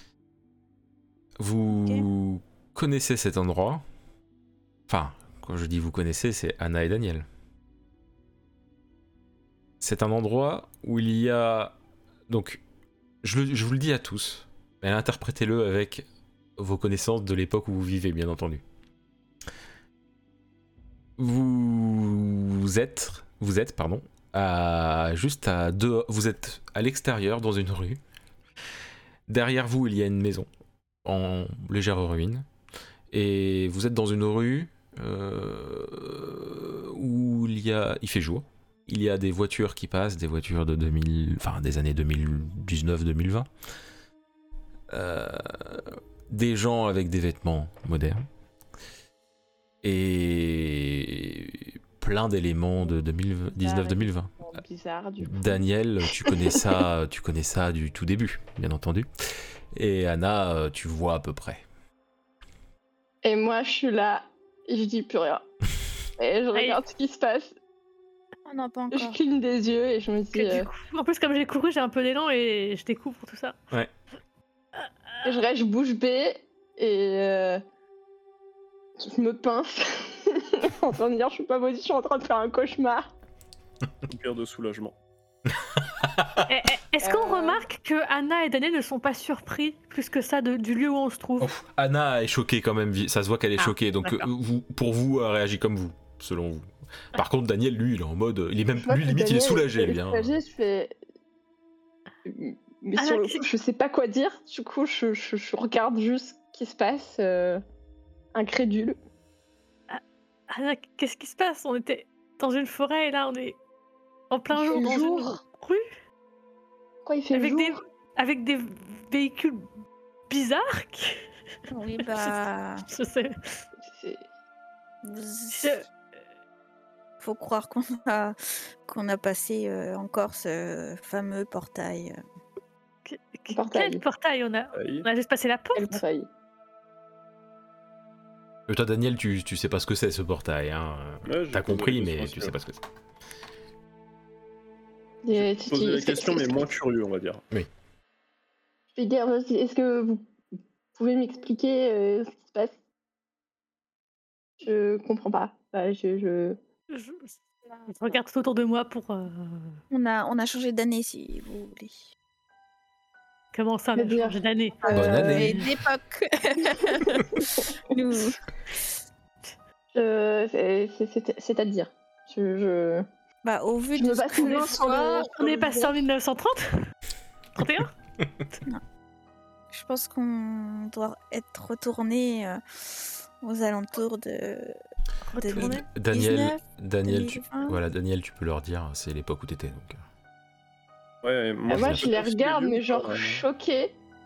Vous connaissez cet endroit. Enfin, quand je dis vous connaissez, c'est Anna et Daniel. C'est un endroit où il y a. Donc, je, le- je vous le dis à tous, mais interprétez-le avec vos connaissances de l'époque où vous vivez, bien entendu. Vous êtes, vous êtes, pardon, à juste à deux, vous êtes à l'extérieur dans une rue. Derrière vous, il y a une maison en légère ruine, et vous êtes dans une rue euh, où il y a, il fait jour. Il y a des voitures qui passent, des voitures de 2000, enfin des années 2019-2020. Euh, des gens avec des vêtements modernes. Et plein d'éléments de 2019-2020. Bon, bizarre, du coup. Daniel, tu connais ça, tu connais ça du tout début, bien entendu. Et Anna, euh, tu vois à peu près. Et moi, je suis là, et je dis plus rien. Et je regarde ce qui se passe, Oh non, pas je encore. cligne des yeux et je me que dis. du euh, coup- En plus, comme j'ai couru, j'ai un peu d'élan et je découvre tout ça. et je reste bouche bée et. euh, je me pince. en train de dire, je suis pas maudite, je suis en train de faire un cauchemar. Soupir de soulagement. Eh, eh, Est-ce qu'on Euh. remarque que Anna et Daniel ne sont pas surpris plus que ça de- du lieu où on se trouve Ouf, Anna est choquée quand même, vi- ça se voit qu'elle est Ah, choquée, donc d'accord. euh, vous- pour vous, elle réagit comme vous, selon vous. Par contre, Daniel, lui, il est en mode, euh, il est même, Je vois lui, que limite, il est Daniel soulagé, lui. hein. soulagé, je fais. Mais Ah, sur le qu'est-ce Ah, coup, je sais pas quoi dire. Du coup, je, je, je regarde juste qui se passe, euh, incrédule. Anna, qu'est-ce qui se passe On était dans une forêt et là on est en plein Il jour fait dans une jour. rue Quoi, il fait avec jour des, avec des véhicules bizarres. qui- Oui, bah. Ah. Je sais. C'est- Je- Faut croire qu'on a, qu'on a passé euh, encore ce fameux portail. euh. que- que- Portail. Quel portail on a On a juste passé la Quel porte. portail Euh, toi, Daniel, tu, tu sais pas ce que c'est ce portail. Hein. Ouais, j'ai T'as posé compris, la mais question, tu sais pas ce que c'est. Des- tu- J'ai posé tu- la est-ce que- question, mais est-ce que- moins curieux, on va dire. je vais dire, vas-y, Est-ce que vous pouvez m'expliquer euh, ce qui se passe Je comprends pas. Bah, je, je... Je, je regarde tout autour de moi pour euh, On a, on a changé d'année, si vous voulez. comment ça on a C'est-à-dire changé d'année. Bonne Euh, année. Et d'époque. Nous. je- c'est- c'est- c'est- C'est-à-dire je, je... Bah, au vu Je de me ce bats que tout le je temps sur oh, le- vois, Ah, On est passé en 1930 31 je pense qu'on doit être retourné euh, aux alentours de. Retourné. Euh, Daniel, 19, Daniel, tu, 20. voilà, Daniel, tu peux leur dire, c'est l'époque où t'étais. Donc. Ouais, et moi, Ah, moi, je je les sais pas regarde, si les mais lieux, genre euh, choquée.